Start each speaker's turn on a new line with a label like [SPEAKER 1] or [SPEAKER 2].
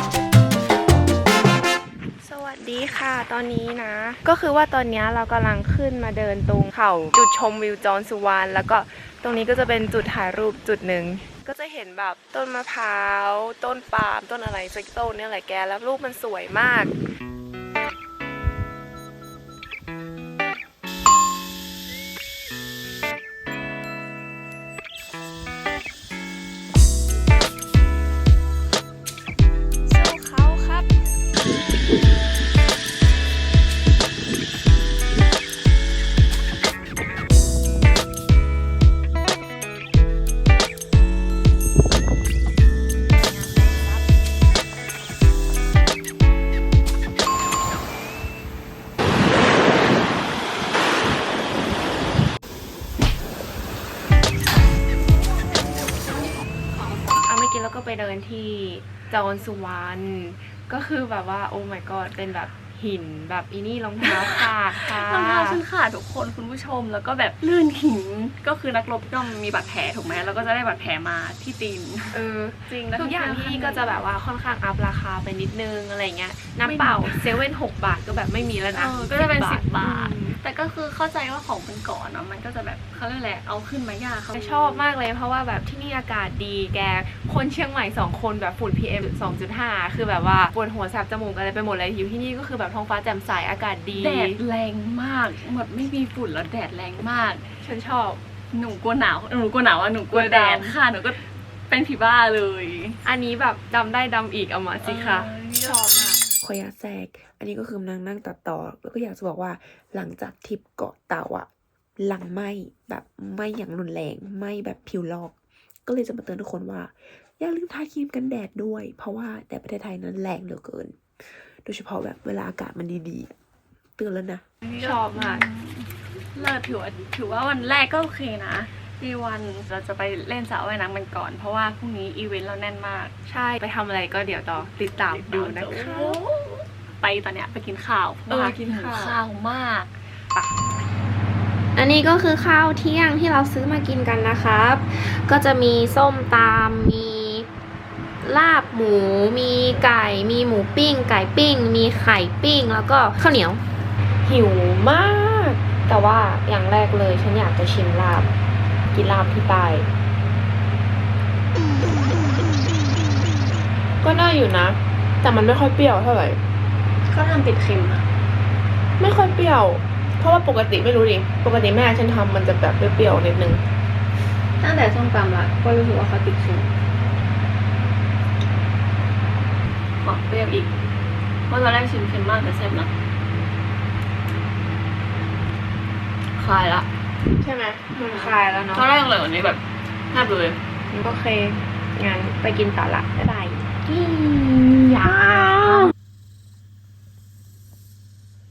[SPEAKER 1] สวัสดีค่ะค่ะ ตอนนี้นะ ก็คือว่าตอนนี้เรากำลังขึ้นมาเดินตรงเขาจุดชมวิวจอนสุวรรณแล้วก็ตรงนี้ก็จะเป็นจุดถ่ายรูปจุดหนึ่ง ก็จะเห็นแบบต้นมะพร้าว ต้นปาล์มต้นอะไรสักต้นเนี่ยแหละแกแล้วรูปมันสวยมาก ไปเดินที่จอนสุวรรณก็คือแบบว่าโอ้ my god เป็นแบบหินแบบอีนี่รองเท้าขาดค่ะ
[SPEAKER 2] รองเท้าฉันขาดทุกคนคุณผู้ชมแล้วก็แบบลื่นหินก็คือนักรบย่อมมีบาดแผลถูกไหมแล้วก็จะได้บาดแผลมาที่ตีน
[SPEAKER 1] เออ
[SPEAKER 2] จริงแล้ว
[SPEAKER 1] ทุกอย่างที่นี่ก็จะแบบว่าค่อนข้างอัพราคาไปนิดนึงอะไรเงี้ย
[SPEAKER 2] ไม่
[SPEAKER 1] น้ำเปล่าเซเว่นหกบาทก็แบบไม่มีแล้ว
[SPEAKER 2] เอ
[SPEAKER 1] นะ
[SPEAKER 2] อก็จะเป็นสิบบาท
[SPEAKER 1] อืม
[SPEAKER 2] แต่ก็คือเข้าใจว่าของมันก่อนเนาะมันก็จะแบบเขาเรียกแหละไรเอาขึ้นมายากเขา
[SPEAKER 1] แต่ชอบมากเลยเพราะว่าแบบที่นี่อากาศดีแกคนเชียงใหม่สองคนแบบฝุ่น PM 2.5 คือแบบว่าปวดหัวแสบจมูกอะไรไปหมดเลยอยู่ที่นี่ก็คือแบบท้องฟ้าแจ่มใสอากาศดี
[SPEAKER 2] แดดแรงมากหมดไม่มีฝุ่นแล้วแดดแรงมาก
[SPEAKER 1] ฉันชอบ
[SPEAKER 2] หนูกลัวหนาวหนูกลัวหนาวอะหนูกลัวแดด
[SPEAKER 1] กลัวดำ
[SPEAKER 2] ค่ะหนูก็เป็นผีบ้าเลย
[SPEAKER 1] อันนี้แบบดำได้ดำอีกเอามาสิคะ
[SPEAKER 2] เออ
[SPEAKER 1] ชอบมาก
[SPEAKER 3] ขออยากแทรก อันนี้ก็คือกำลังนั่งตัดต่อ แล้วก็อยากจะบอกว่าหลังจากทริปเกาะเต่าอะหลังไหมแบบไหมอย่างรุนแรงไหมแบบผิวลอก ก็เลยจะมาเตือนทุกคนว่า อย่าลืมทาครีมกันแดดด้วย เพราะว่าแดดประเทศไทยนั้นแรงเหลือเกิน โดยเฉพาะแบบเวลาอากาศมันดีๆ เตือนแล้วนะ
[SPEAKER 1] ชอบมาก
[SPEAKER 2] เลิศถือว่าถือว่าวันแรกก็โอเคนะดีวันเราจะไปเล่นสระว่ายน้ำกันก่อน เพราะว่าพรุ่งนี้อีเวนต์เราแน่นมาก
[SPEAKER 1] ใช่ไปทำอะไรก็เดี๋ยวต่อติดตามดูนะคะ
[SPEAKER 2] ไปตอนเนี้ยไปกินข้าว
[SPEAKER 1] เออ
[SPEAKER 2] พระว่
[SPEAKER 1] กินข้าว
[SPEAKER 2] หิข้าวมาก
[SPEAKER 4] อันนี้ก็คือข้าวเที่ยงที่เราซื้อมากินกันนะครับ ก็จะมีส้มตำมีลาบหมู มีไก่ มีหมูปิ้ง ไก่ปิ้ง มีไข่ปิ้ง แล้วก็ข้าวเหนียว หิวมาก แต่ว่าอย่างแรกเลยฉันอยากจะชิมลาบ กินลาบที่ใต้
[SPEAKER 1] ก็น่าอยู่นะ แต่มันไม่ค่อยเปรี้ยวเท่าไหร่
[SPEAKER 2] ก็ทำติดเค็มอะ
[SPEAKER 1] ไม่ค่อยเปรี้ยว เพราะว่าปกติไม่รู้ดิปกติแม่ฉันทำมันจะแบบเปรี้ยวๆนิดนึง
[SPEAKER 2] ตั้งแต่ส้มตำละก็รู้สึกว่าเขาติดเค็มขอเปรี้ยวอีกเพราะตอนแรกชิมเค็มมากแต่แซ่บนะคลายละ
[SPEAKER 1] ใช่ไหมมันคลายแล้วเนาะ
[SPEAKER 2] ตอนแรกเลยวันนี้แบบแซ่บเลย
[SPEAKER 1] โอเคงั้นไปกินต่อละบ๊ายบาย
[SPEAKER 2] ยา